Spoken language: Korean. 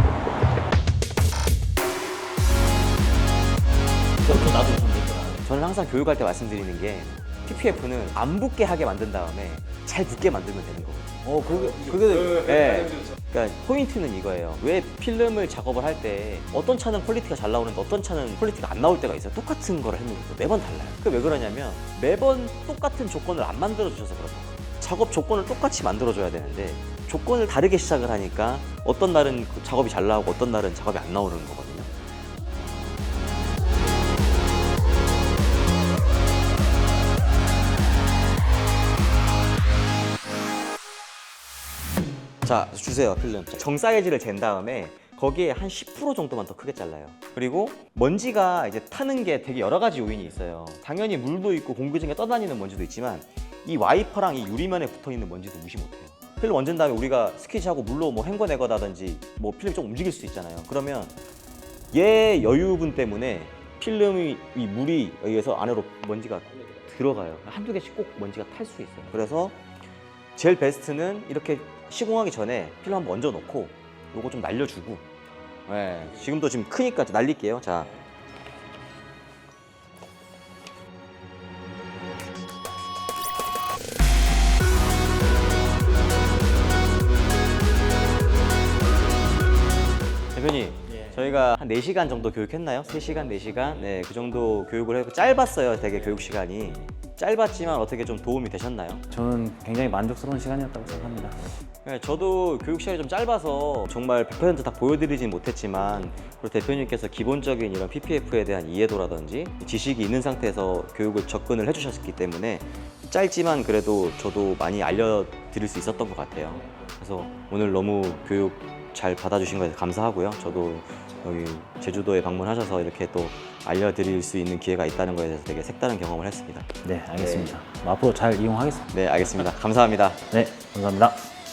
항상 교육할 때 말씀드리는 게 PPF는 안 붙게 하게 만든 다음에 잘 붙게 만들면 되는 거거든요. 어, 그게, 그게, 네. 그러니까 포인트는 이거예요. 왜 필름을 작업을 할 때 어떤 차는 퀄리티가 잘 나오는데 어떤 차는 퀄리티가 안 나올 때가 있어요. 똑같은 거를 했는데 도 매번 달라요. 그게 왜 그러냐면 매번 똑같은 조건을 안 만들어 주셔서 그런 거예요. 작업 조건을 똑같이 만들어 줘야 되는데 조건을 다르게 시작을 하니까 어떤 날은 그 작업이 잘 나오고 어떤 날은 작업이 안 나오는 거거든요. 자 주세요 필름. 정 사이즈를 잰 다음에 거기에 한 10% 정도만 더 크게 잘라요. 그리고 먼지가 이제 타는 게 되게 여러 가지 요인이 있어요. 당연히 물도 있고 공기 중에 떠다니는 먼지도 있지만 이 와이퍼랑 이 유리면에 붙어 있는 먼지도 무시 못해요. 필름 얹은 다음에 우리가 스키치하고 물로 뭐 헹궈내거다든지 뭐 필름 좀 움직일 수 있잖아요. 그러면 얘 여유분 때문에 필름이 이 물이 여기에서 안으로 먼지가 들어가요. 한두 개씩 꼭 먼지가 탈 수 있어요. 그래서 제일 베스트는 이렇게 시공하기 전에 필름 한번 얹어 놓고 요거 좀 날려주고. 예, 지금도 지금 크니까 좀 날릴게요. 자 저희가 한 4시간 정도 교육했나요? 3시간, 4시간? 네, 그 정도 교육을 했고 짧았어요 되게 교육 시간이 짧았지만 어떻게 좀 도움이 되셨나요? 저는 굉장히 만족스러운 시간이었다고 생각합니다. 네, 저도 교육 시간이 좀 짧아서 정말 100%다 보여드리진 못했지만 그리고 대표님께서 기본적인 이런 PPF에 대한 이해도라든지 지식이 있는 상태에서 교육을 접근을 해주셨기 때문에 짧지만 그래도 저도 많이 알려드릴 수 있었던 것 같아요. 그래서 오늘 너무 교육 잘 받아주신 거에 감사하고요. 저도 여기 제주도에 방문하셔서 이렇게 또 알려드릴 수 있는 기회가 있다는 거에 대해서 되게 색다른 경험을 했습니다. 네, 알겠습니다. 뭐 앞으로 잘 이용하겠습니다. 네, 알겠습니다. 감사합니다. 네, 감사합니다.